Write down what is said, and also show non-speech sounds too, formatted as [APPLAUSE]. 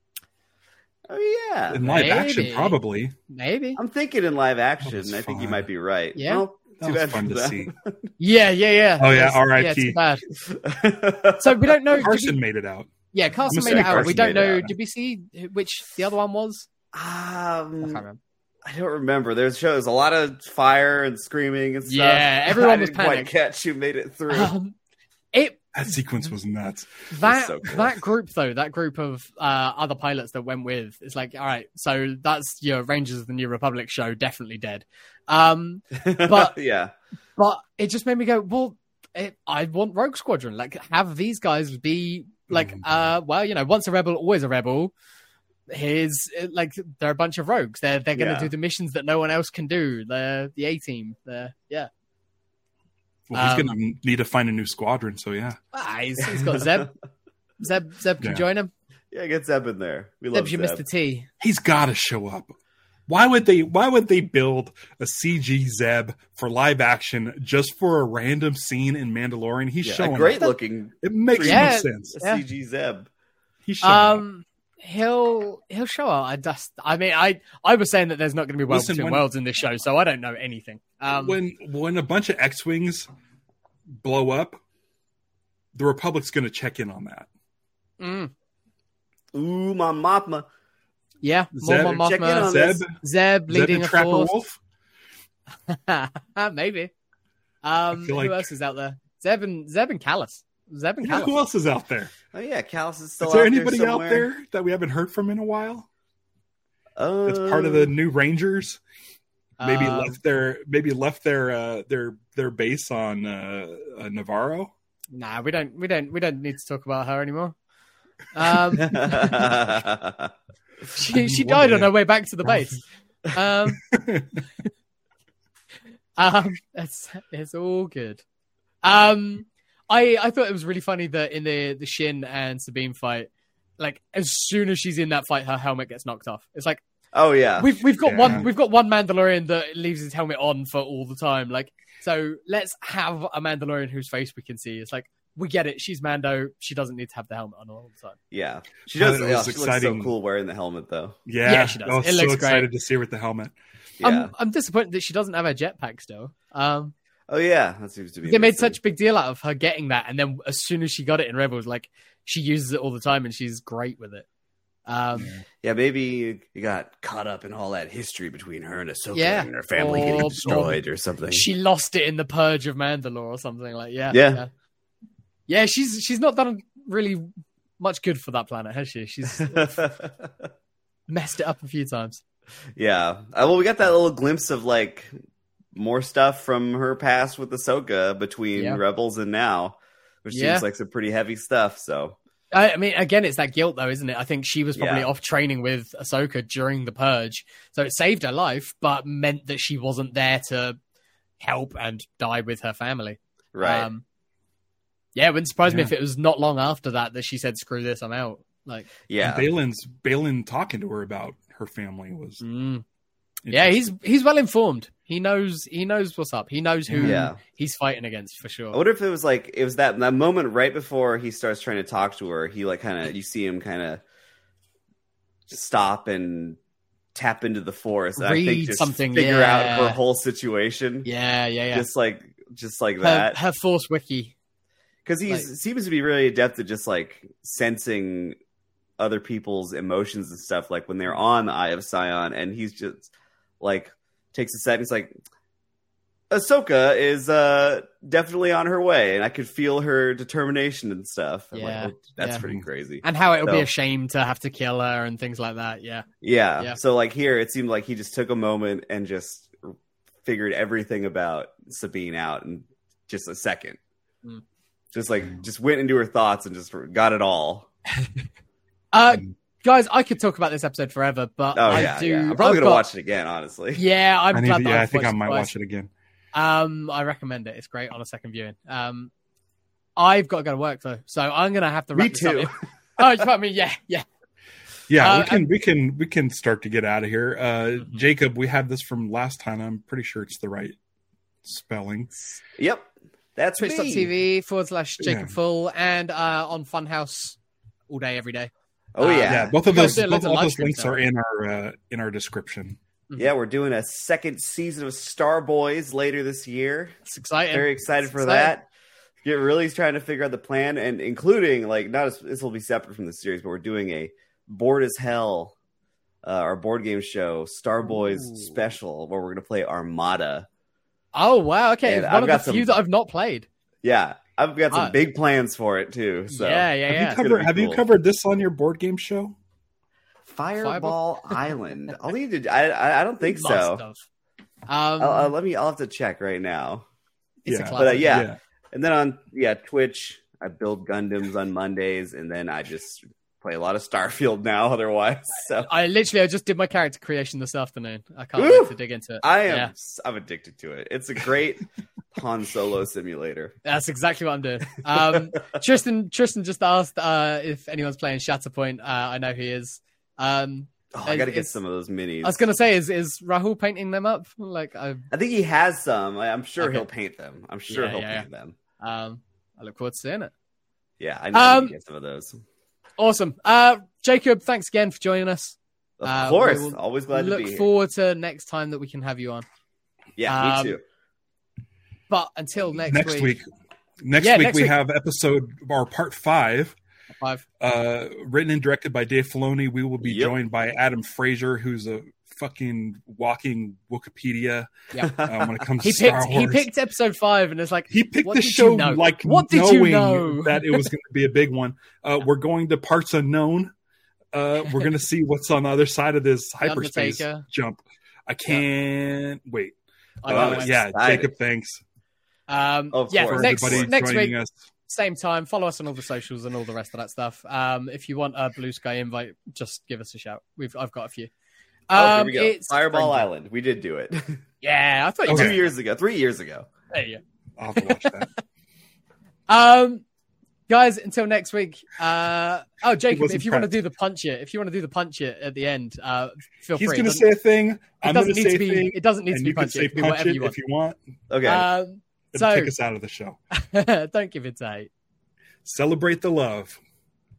Oh yeah, in live Maybe. action, probably. Maybe. I'm thinking in live action. was I think you fun. might be right. Yeah. Well, That too was bad fun for to them. [LAUGHS] see. Yeah, yeah, yeah. Oh, yeah, It's- RIP. it's bad. So we don't know. did Carson we- made it out. yeah, Carson I'm made it assuming out. we Carson don't made it know. out. Did we see which the other one was? I can't um, remember. I don't remember. There's shows a lot of fire and screaming and stuff. Yeah, everyone [LAUGHS] I was didn't quite panicked. catch who made it through. Um, it That sequence was nuts. that so cool. that group though, that group of uh, other pilots that went with, it's like, all right, so that's your Rangers of the New Republic show, definitely dead. Um, but- [LAUGHS] yeah, but it just made me go, well, it, I want Rogue Squadron. Like, have these guys be like, Mhm. Mm. uh, well, you know, once a rebel, always a rebel. Here's uh, like they're a bunch of rogues. They're they're gonna Yeah. do the missions that no one else can do. They're the A team. They're yeah. Well, he's Um, gonna need to find a new squadron. So yeah, Ah, he's, he's [LAUGHS] got Zeb. Zeb Zeb can Yeah. join him. yeah, get Zeb in there. We love Zeb, you Zeb. missed the T. he's got to show up. Why would they? Why would they build a CG Zeb for live action just for a random scene in Mandalorian? He's Yeah, showing a up. great That- looking It makes Yeah. no sense. Yeah. CG Zeb. He's showing up. Um, he'll he'll show up. I just, I mean, I I was saying that there's not going to be worlds Listen, between when- worlds in this show, so I don't know anything. Um, when when a bunch of X wings blow up, the Republic's going to check in on that. mm, Ooh, my mama. yeah, Zeb- more, more Check in Mothma. on Zeb, this- Zeb Zeb leading and a Trapper force. [LAUGHS] Ah, Wolf. Maybe. Um, who feel like- else is out there? Zeb and Zeb and Callus. Zeb and You know Callus. who else is out there? Oh yeah, Callus is still is there out anybody there out somewhere. there that we haven't heard from in a while? Uh, That's part of the new Rangers. Maybe Um, left their maybe left their uh, their their base on uh, uh, Navarro. Nah, we don't. We don't. We don't need to talk about her anymore. Um, Oh. she she died on her way back to the base. Um, um, it's it's all good. Um, I I thought it was really funny that in the the Shin and Sabine fight, like as soon as she's in that fight, her helmet gets knocked off. It's like [LAUGHS] oh yeah. we've we've got Yeah. one we've got one Mandalorian that leaves his helmet on for all the time. Like so, let's have a Mandalorian whose face we can see. It's like we get it. She's Mando. She doesn't need to have the helmet on all the time. Yeah. She But does it yeah, was she looks exciting. so cool wearing the helmet though. Yeah, Yeah, she does. I was It so looks excited to see her with the helmet. Yeah. Um, I'm I'm disappointed that she doesn't have her jetpack still. Um, oh yeah. That seems to be they made missing. such a big deal out of her getting that, and then as soon as she got it in Rebels, like she uses it all the time and she's great with it. Um, Yeah, maybe you got caught up in all that history between her and Ahsoka Yeah. and her family Oh, Or- getting destroyed or [LAUGHS] something. [LAUGHS] she lost it in the Purge of Mandalore or something like yeah, Yeah. yeah, Yeah, She's she's not done really much good for that planet, has she? [LAUGHS] She's messed it up a few times. yeah. Uh, well, we got that little glimpse of like more stuff from her past with Ahsoka between Yeah. Rebels and now, which Yeah. seems like some pretty heavy stuff. So I, I mean, again, it's that guilt though, isn't it? I think she was probably Yeah. off training with Ahsoka during the Purge, so it saved her life, but meant that she wasn't there to help and die with her family. right. Um, yeah, it wouldn't surprise me Yeah. if it was not long after that that she said, "Screw this, I'm out." Like, yeah. Balin's Balin talking to her about her family was. mm. yeah, he's he's well informed. He knows he knows what's up. He knows who Yeah. he's fighting against for I sure. wonder if it was like it was that that moment right before he starts trying to talk to her. He like kind of you see him kind of stop and tap into the forest. And I Read think just something, figure yeah. out her whole situation. Yeah, yeah, yeah. Just like just like her, that her force wiki. because he like- seems to be really adept at just like sensing other people's emotions and stuff like when they're on the eye of scion and he's just like takes a set and he's like ahsoka is uh definitely on her way and i could feel her determination and stuff I'm like, Yeah, "Oh, that's yeah. pretty crazy and how it'll be So- a shame to have to kill her and things like that. Yeah, yeah. Yeah. so like here it seemed like he just took a moment and just figured everything about sabine out in just a second Mm. just like just went into her thoughts and just got it all uh, Mm. guys, I could talk about this episode forever, but Oh I yeah, do. yeah. I'm probably I've gonna got- watch it again, honestly. Yeah, I'm I need, glad. to- that yeah, I've I think watched I might twice. watch it again. Um, I recommend it. It's great on a second viewing. Um, I've got to go to work though, so I'm gonna have to. Wrap Me this too. Up. [LAUGHS] oh, you put me? Yeah, [LAUGHS] yeah. Yeah, Uh, we can we can we can start to get out of here. Uh, Mhm. Jacob, we had this from last time. I'm pretty sure it's the right spelling. Yep. That's me. Twitch.tv forward slash Jacob Yeah. Full and uh, on Funhouse all day, every day. Oh Uh, yeah. Yeah, yeah. both of Yeah, those I did both loads of of live those streams links out. are in our uh, in our description. we're doing a second season of Star Boys later this year. It's exciting. Very excited for Excited. that. Get really trying to figure out the plan and including like not as, this will be separate from the series, but we're doing a board as hell uh, our board game show Star Boys Ooh. special where we're gonna play Armada. oh wow, okay. And It's I've One of the got some- few that I've not played. Yeah, I've got some Ah. big plans for it too. So yeah, yeah, have yeah. you gonna covered be Have you cool. covered this on your board game show? Fireball [LAUGHS] Island. I'll need to. I I, I don't think Lots so. of stuff. Um, I'll, I'll, let me. I'll have to check right now. it's yeah. a But uh, classic. yeah. and then on yeah Twitch, I build Gundams on Mondays, and then I just play a lot of Starfield now. [LAUGHS] Otherwise, so I literally I just did my character creation this afternoon. I can't Woo! wait to dig into it. I am. Yeah. I'm addicted to it. It's [LAUGHS] a great Han Solo simulator. That's exactly what I'm doing. [LAUGHS] Um, Tristan, Tristan just asked uh, if anyone's playing Shatterpoint. Uh, I know he is. Um, Oh, I gotta get It's- some of those minis. I was gonna say, is is Rahul painting them up? Like, I I think he has some. I, I'm sure Okay. he'll paint them. I'm sure Yeah, he'll yeah, paint them. um, I look forward to seeing it. Yeah, I need Um, to get some of those. Awesome, uh, Jacob. Thanks again for joining us. Of uh, we course, will always glad to look be here. forward to next time that we can have you on. yeah, um, me too. [LAUGHS] But until next, next week. Next Yeah, week next we week. have episode or part five, Five. uh, written and directed by Dave Filoni. We will be Yep. joined by Adam Fraser, who's a fucking walking Wikipedia um, when [LAUGHS] it comes He to picked. Star Wars. He picked episode five, and it's like He picked What the did you show know? like What did you knowing know? that it was going to be a big one. Uh, We're going to parts unknown. Uh, we're going to see what's on the other side of this hyperspace Undertaker. jump. I can't wait. I Uh, Oh, don't know. yeah, excited. Jacob, thanks Um, Of yeah, for course. next everybody next joining week, us. same time. Follow us on all the socials and all the rest of that stuff. Um, if you want a blue sky invite, just give us a shout. We've I've got a few. oh, here Um, we go. it's- Fireball Island. We did do [LAUGHS] it Yeah, I thought you Okay. two years ago, three years ago. there you I'll have to watch that. go. Um, guys, until next week. Uh, oh, Jacob, wasn't if you want to prepped. do the punch it, if you want to do the punch it at the end, uh, feel He's free. going to It say a thing. doesn't- I'm it going doesn't to need say to a be. thing. it doesn't need to And be you can punch say it. Do punch whatever it you want. if you want. Okay, Um, It'll so take us out of the show. [LAUGHS] don't give it to hate. Celebrate the love.